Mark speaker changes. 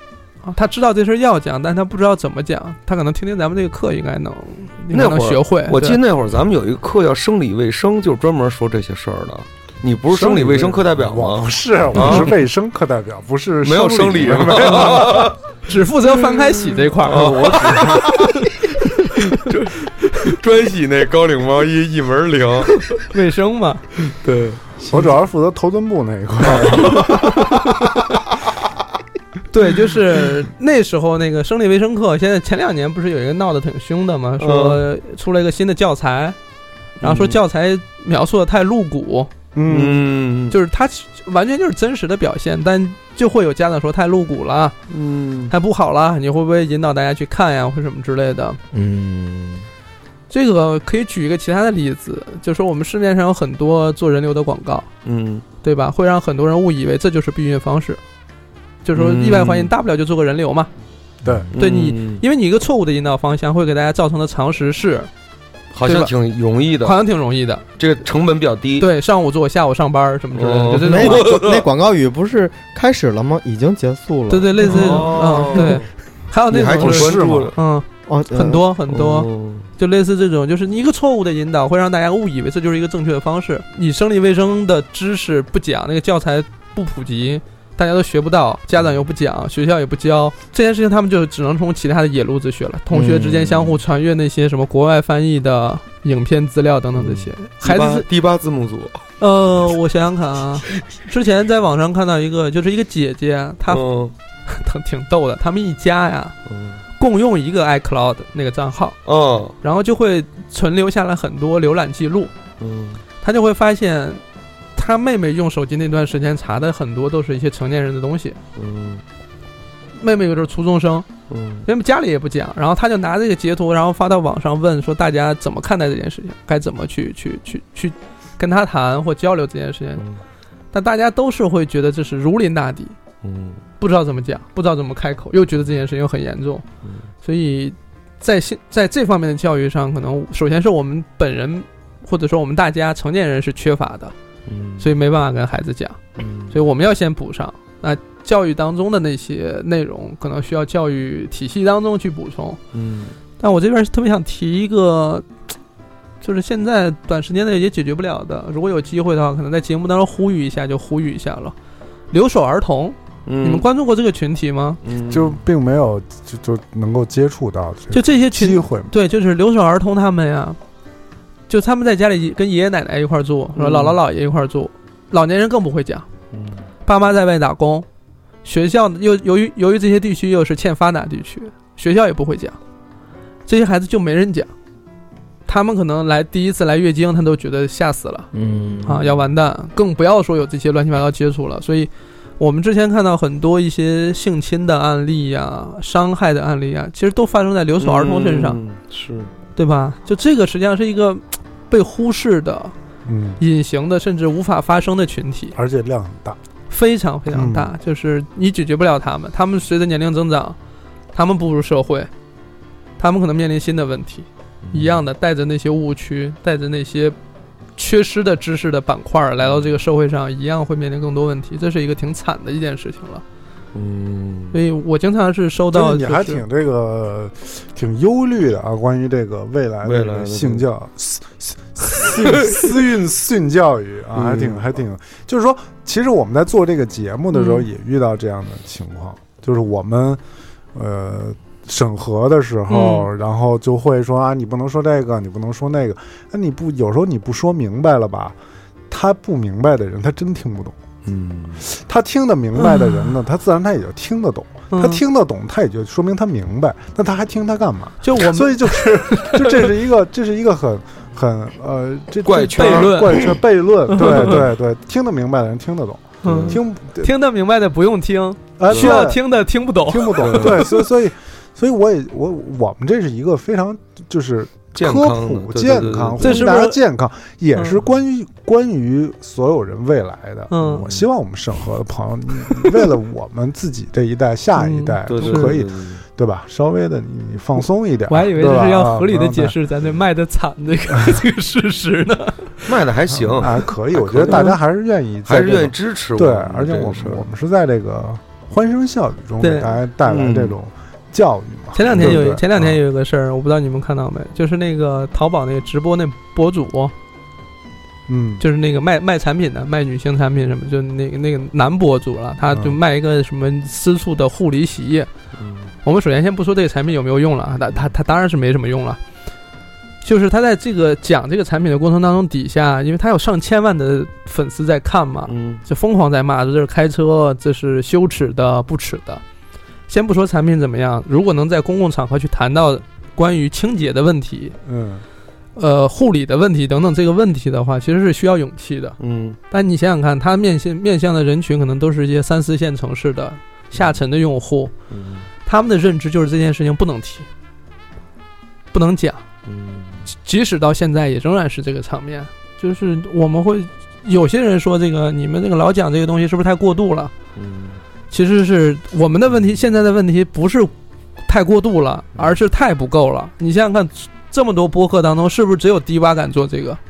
Speaker 1: 啊，他知道这事儿要讲，但他不知道怎么讲，他可能听听咱们这个课应该能应该
Speaker 2: 那会
Speaker 1: 能
Speaker 2: 儿
Speaker 1: 学会。
Speaker 2: 我
Speaker 1: 哎对
Speaker 2: 记得那会儿咱们有一个课叫生理卫生，就是专门说这这事儿的。你不是生理卫生课代表
Speaker 3: 我
Speaker 2: 吗嗯
Speaker 3: 不？是，我是卫生课代表，不是
Speaker 2: 没有生理
Speaker 3: 理，
Speaker 2: 吗
Speaker 3: 没 有
Speaker 1: 只负责翻开洗这 块儿，
Speaker 2: 哦专洗那高领毛衣一门灵。
Speaker 1: 卫生嘛，
Speaker 2: 对，
Speaker 3: 我主要是负责头臀部那一块儿。
Speaker 1: 对，就是那时候那个生理卫生课，现在前两年不是有一个闹得挺凶的吗？说出了一个新的教材，然后说教材描述的太露骨，
Speaker 3: 嗯，
Speaker 2: 嗯，
Speaker 1: 就是它完全就是真实的表现，但就会有家长说太露骨了，
Speaker 2: 嗯
Speaker 1: 太不好了，你会不会引导大家去看呀，或什么之类的？
Speaker 4: 嗯
Speaker 1: 这个可以举一个其他的例子，就说我们市面上有很多做人流的广告，
Speaker 2: 嗯
Speaker 1: 对吧？会让很多人误以为这就是避孕方式，就是说意外怀孕
Speaker 2: 嗯
Speaker 1: 大不了就做个人流嘛。
Speaker 3: 对，
Speaker 1: 对你因为你一个错误的引导方向，会给大家造成的常识是，
Speaker 2: 好
Speaker 1: 对
Speaker 2: 像
Speaker 1: 吧
Speaker 2: 挺容易的
Speaker 1: 好，像挺容易的。
Speaker 2: 这个成本比较低。
Speaker 1: 对，上午做，下午上班儿什么之类的，
Speaker 2: 哦
Speaker 1: 就这
Speaker 4: 那
Speaker 1: 种。
Speaker 4: 广那广告语不是开始了吗？已经结束了。
Speaker 1: 对对，类似这种，
Speaker 2: 哦
Speaker 1: 嗯，对。还有那
Speaker 2: 你还
Speaker 1: 种
Speaker 2: 挺
Speaker 1: 就是，
Speaker 2: 关注的，
Speaker 1: 嗯，
Speaker 4: 哦，呃
Speaker 1: 很多很多，
Speaker 4: 哦
Speaker 1: 就类似这种，就是你一个错误的引导，会让大家误以为这就是一个正确的方式。你生理卫生的知识不讲，那个教材不普及。大家都学不到，家长又不讲，学校也不教这件事情，他们就只能从其他的野路子学了。同学之间相互传阅那些什么国外翻译的影片资料等等这
Speaker 2: 嗯
Speaker 1: 些，孩子是
Speaker 2: 第八字幕组，
Speaker 1: 呃，我想想看啊，之前在网上看到一个，就是一个姐姐，她
Speaker 2: 嗯
Speaker 1: 挺挺逗的，他们一家呀
Speaker 2: 嗯
Speaker 1: 共用一个 iCloud 那个账号，
Speaker 2: 嗯
Speaker 1: 然后就会存留下来很多浏览记录，
Speaker 2: 嗯
Speaker 1: 她就会发现。她他妹妹用手机那段时间查的很多都是一些成年人的东西，
Speaker 4: 嗯
Speaker 1: 妹妹有时候初中生，
Speaker 4: 嗯
Speaker 1: 因为家里也不讲，然后他就拿这个截图，然后发到网上问说大家怎么看待这件事情，该怎么去去去去跟他谈或交流这件事情，
Speaker 4: 嗯
Speaker 1: 但大家都是会觉得这是如临大敌，
Speaker 4: 嗯
Speaker 1: 不知道怎么讲，不知道怎么开口，又觉得这件事情很严重，
Speaker 4: 嗯
Speaker 1: 所以在现在这方面的教育上，可能首先是我们本人或者说我们大家成年人是缺乏的，
Speaker 4: 嗯，
Speaker 1: 所以没办法跟孩子讲，
Speaker 4: 以
Speaker 1: 所以我们要先补上。那教育当中的那些内容，可能需要教育体系当中去补充。
Speaker 4: 嗯
Speaker 1: 但我这边是特别想提一个，就是现在短时间内也解决不了的，如果有机会的话，可能在节目当中呼吁一下，就呼吁一下了。留守儿童，
Speaker 2: 嗯，
Speaker 1: 你们关注过这个群体吗？
Speaker 2: 嗯
Speaker 3: 就并没有就就能够接触到这
Speaker 1: 就
Speaker 3: 个
Speaker 1: 这些群
Speaker 3: 机会嘛。
Speaker 1: 对，就是留守儿童他们呀，就他们在家里跟爷爷奶奶一块儿住，说
Speaker 4: 嗯
Speaker 1: 姥姥姥爷一块儿住，老年人更不会讲，
Speaker 4: 嗯
Speaker 1: 爸妈在外打工，学校又由于由于这些地区又是欠发达地区，学校也不会讲，这些孩子就没人讲，他们可能来第一次来月经，他都觉得吓死了。
Speaker 4: 嗯
Speaker 1: 啊，要完蛋，更不要说有这些乱七八糟接触了。所以，我们之前看到很多一些性侵的案例呀、伤害的案例呀、其实都发生在留守儿童身上，
Speaker 2: 嗯是
Speaker 1: 对吧？就这个实际上是一个嘖被忽视的、
Speaker 3: 嗯，
Speaker 1: 隐形的，甚至无法发声的群体，
Speaker 3: 而且量很大。
Speaker 1: 非常非常大。
Speaker 3: 嗯
Speaker 1: 就是你解决不了他们，他们随着年龄增长，他们步入社会，他们可能面临新的问题，
Speaker 3: 嗯
Speaker 1: 一样的带着那些误区，带着那些缺失的知识的板块儿来到这个社会上，一样会面临更多问题。这是一个挺惨的一件事情了。
Speaker 2: 嗯
Speaker 1: 所以我经常是收
Speaker 3: 就
Speaker 1: 到、
Speaker 3: 是
Speaker 1: 就
Speaker 3: 你
Speaker 1: 是，
Speaker 3: 还挺这个挺忧虑的啊，关于这个未来
Speaker 2: 未
Speaker 3: 的这
Speaker 2: 来
Speaker 3: 个
Speaker 2: 的
Speaker 3: 性
Speaker 2: 这
Speaker 3: 教私私私运性教育啊，还挺
Speaker 2: 嗯
Speaker 3: 还挺，就是说，其实我们在做这个节目的时候
Speaker 1: 嗯
Speaker 3: 也遇到这样的情况，就是我们呃。审核的时候，
Speaker 1: 嗯
Speaker 3: 然后就会说啊，你不能说这个，你不能说那个。那你不有时候你不说明白了吧？他不明白的人，他真听不懂；
Speaker 2: 嗯
Speaker 3: 他听得明白的人呢，他自然他也就听得懂。
Speaker 1: 嗯
Speaker 3: 他听得懂，他也就说明他明白，那他还听他干嘛？
Speaker 1: 就我们
Speaker 3: 所以就是， 就这是一个，这是一个很很呃，这
Speaker 2: 怪
Speaker 3: 这
Speaker 2: 圈
Speaker 1: 悖论
Speaker 3: 怪圈悖 论，对对对，听得明白的人听得懂，
Speaker 1: 嗯
Speaker 3: 听
Speaker 1: 听得明白的不用听，
Speaker 3: 啊
Speaker 1: 需要
Speaker 3: 对
Speaker 1: 听的听不懂。
Speaker 3: 听不懂，对，所以所以所以我也我我们这是一个非常就是
Speaker 2: 健
Speaker 3: 科
Speaker 2: 康的
Speaker 3: 普
Speaker 2: 对对
Speaker 3: 健
Speaker 2: 对
Speaker 3: 康，
Speaker 2: 对
Speaker 1: 这是不
Speaker 3: 大
Speaker 1: 是
Speaker 3: 家健康，也是
Speaker 1: 嗯
Speaker 3: 关于关于所有人未来的。
Speaker 1: 嗯
Speaker 3: 我希望我们审核的朋友，你你为了我们自己这一代、下一
Speaker 1: 嗯
Speaker 3: 代都
Speaker 2: 对对
Speaker 3: 可以
Speaker 2: 对对对
Speaker 3: 对吧？稍微的你你放松一点，
Speaker 1: 我还以为
Speaker 3: 对
Speaker 1: 这
Speaker 3: 吧
Speaker 1: 是要合理的解。
Speaker 3: 啊
Speaker 1: 释咱这卖的惨这 个这个事实呢。
Speaker 2: 卖的还行，
Speaker 3: 不能太啊，可以，
Speaker 2: 还
Speaker 3: 我
Speaker 2: 可
Speaker 3: 觉得
Speaker 2: 以
Speaker 3: 大家还是愿意在
Speaker 2: 还
Speaker 3: 这
Speaker 2: 是
Speaker 3: 种，
Speaker 2: 愿意支持我嗯
Speaker 3: 对，
Speaker 2: 们
Speaker 3: 而且
Speaker 2: 这个
Speaker 3: 我
Speaker 2: 事
Speaker 3: 们
Speaker 2: 儿
Speaker 3: 我们是在这个欢声笑语中给
Speaker 1: 对嗯
Speaker 3: 大家带来
Speaker 2: 嗯
Speaker 3: 这种教育嘛。
Speaker 1: 前两天
Speaker 3: 对不啊
Speaker 1: 有
Speaker 3: 对
Speaker 1: 前两天有一个事儿，我不知道你们看到没，就是那个淘宝那个直播那博主，
Speaker 3: 嗯，
Speaker 1: 就是那个卖卖产品的，卖女性产品什么，就那个那个男博主了，他就
Speaker 3: 嗯
Speaker 1: 卖一个什么私处的护理洗衣液。我们首先先不说这个产品有没有用了啊，他他他当然是没什么用了。就是他在这个讲这个产品的过程当中，底下因为他有上千万的粉丝在看嘛，
Speaker 2: 嗯
Speaker 1: 就疯狂在骂，这是开车，这是羞耻的、不耻的。先不说产品怎么样，如果能在公共场合去谈到关于清洁的问题、
Speaker 3: 嗯
Speaker 1: 呃护理的问题等等这个问题的话，其实是需要勇气的。
Speaker 2: 嗯
Speaker 1: 但你想想看，他面向面向的人群可能都是一些三四线城市的下沉的用户，
Speaker 2: 嗯
Speaker 1: 他们的认知就是这件事情不能提，不能讲。
Speaker 2: 嗯
Speaker 1: 即使到现在也仍然是这个场面，就是我们会有些人说这个你们这个老讲这个东西是不是太过度了？
Speaker 2: 嗯
Speaker 1: 其实是我们的问题，现在的问题不是太过度了，而是太不够了。你想想看，这么多播客当中，是不是只有迪巴敢做这个？